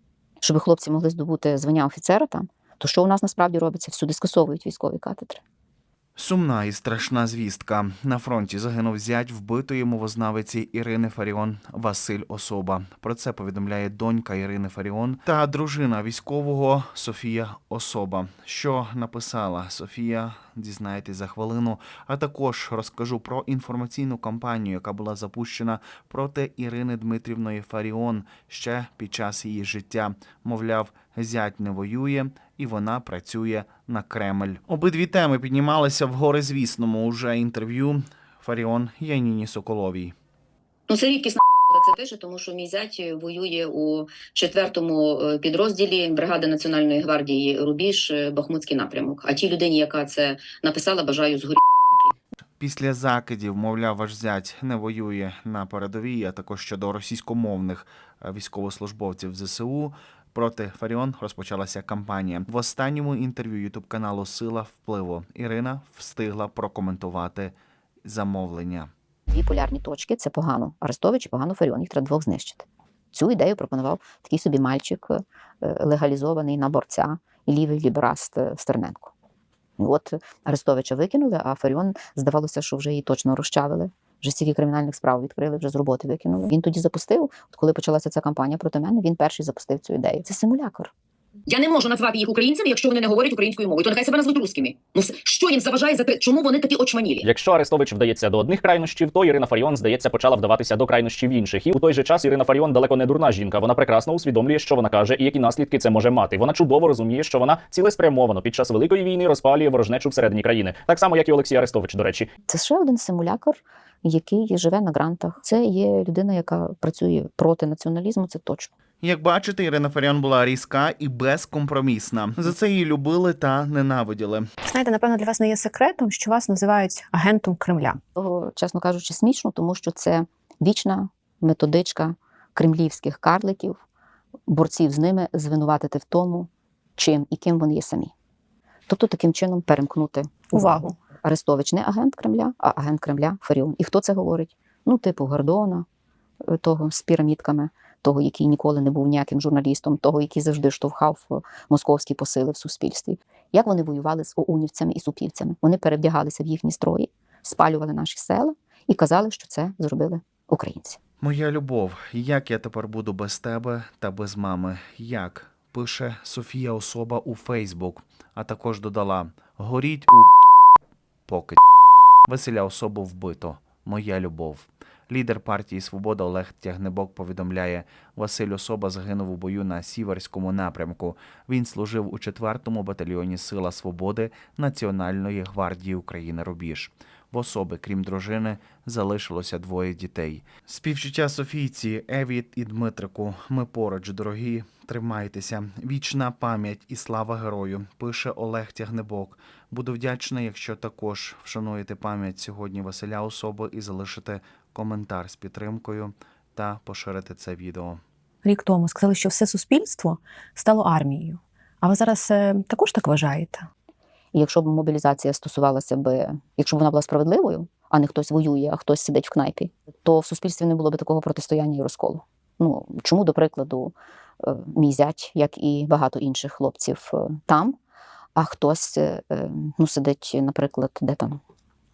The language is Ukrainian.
щоб хлопці могли здобути звання офіцера там, то що у нас насправді робиться? Всюди скасовують військові катедри. Сумна і страшна звістка. На фронті загинув зять вбитої мовознавиці Ірини Фаріон Василь Особа. Про це повідомляє донька Ірини Фаріон та дружина військового Софія Особа. Що написала Софія? Дізнаєтесь за хвилину. А також розкажу про інформаційну кампанію, яка була запущена проти Ірини Дмитрівної Фаріон ще під час її життя. Мовляв, зять не воює і вона працює на Кремль. Обидві теми піднімалися в горизвісному уже інтерв'ю Фаріон Яніні Соколовій. Ну, це це пише, тому що мій зять воює у четвертому е, підрозділі бригади Національної гвардії Рубіж е, Бахмутський напрямок. А тій людині, яка це написала, бажаю згоріти. Після закидів, мовляв, ваш зять не воює на передовій, а також щодо російськомовних е, військовослужбовців ЗСУ. Проти Фаріон розпочалася кампанія. В останньому інтерв'ю Ютуб каналу Сила впливу Ірина встигла прокоментувати замовлення. Дві полярні точки це погано Арестович і погано Фаріон. Їх треба двох знищити. Цю ідею пропонував такий собі мальчик, е, легалізований на борця і лівий лібераст е, Стерненко. От Арестовича викинули, а Фаріон здавалося, що вже її точно розчавили. Вже стільки кримінальних справ відкрили, вже з роботи викинули. Він тоді запустив, от коли почалася ця кампанія проти мене, він перший запустив цю ідею. Це симулятор. Я не можу назвати їх українцями, якщо вони не говорять українською мовою. То нехай себе назвуть русскими. Ну що їм заважає за те, чому вони такі очманілі? Якщо Арестович вдається до одних крайнощів, то Ірина Фаріон, здається, почала вдаватися до крайнощів інших. І у той же час Ірина Фаріон далеко не дурна жінка. Вона прекрасно усвідомлює, що вона каже і які наслідки це може мати. Вона чудово розуміє, що вона цілеспрямовано під час великої війни розпалює ворожнечу всередині країни, так само як і Олексій Арестович. До речі, Це ще один симулятор, який живе на грантах. Це є людина, яка працює проти націоналізму. Це точно. Як бачите, Ірина Фаріон була різка і безкомпромісна. За це її любили та ненавиділи. Знаєте, напевно, для вас не є секретом, що вас називають агентом Кремля. Того, чесно кажучи, смішно, тому що це вічна методичка кремлівських карликів, борців з ними звинуватити в тому, чим і ким вони є самі. Тобто таким чином перемкнути Увагу. Арестович не агент Кремля, а агент Кремля Фаріон. І хто це говорить? Ну, типу Гордона, е, того з пірамідками, того, який ніколи не був ніяким журналістом, того, який завжди штовхав е, московські посили в суспільстві. Як вони воювали з оунівцями і супівцями? Вони перевдягалися в їхні строї, спалювали наші села і казали, що це зробили українці. Моя любов, як я тепер буду без тебе та без мами? Як? Пише Софія Особа у Фейсбук, а також додала: Горіть у поки Василя особу вбито. Моя любов. Лідер партії Свобода Олег Тягнебок повідомляє, Василь Особа загинув у бою на Сіверському напрямку. Він служив у 4-му батальйоні Сила Свободи Національної гвардії України Рубіж. В особи, крім дружини, залишилося двоє дітей. Співчуття Софійці, Еві і Дмитрику. Ми поруч, дорогі. Тримайтеся. Вічна пам'ять і слава герою. Пише Олег Тягнебок. Буду вдячний, якщо також вшануєте пам'ять сьогодні Василя особи і залишите коментар з підтримкою та поширите це відео. Рік тому сказали, що все суспільство стало армією. А ви зараз е, також так вважаєте? І якщо б мобілізація стосувалася б, якщо б вона була справедливою, а не хтось воює, а хтось сидить в кнайпі, то в суспільстві не було б такого протистояння і розколу. Ну чому, до прикладу, е, мій зять, як і багато інших хлопців е, там, а хтось ну, сидить, наприклад, де там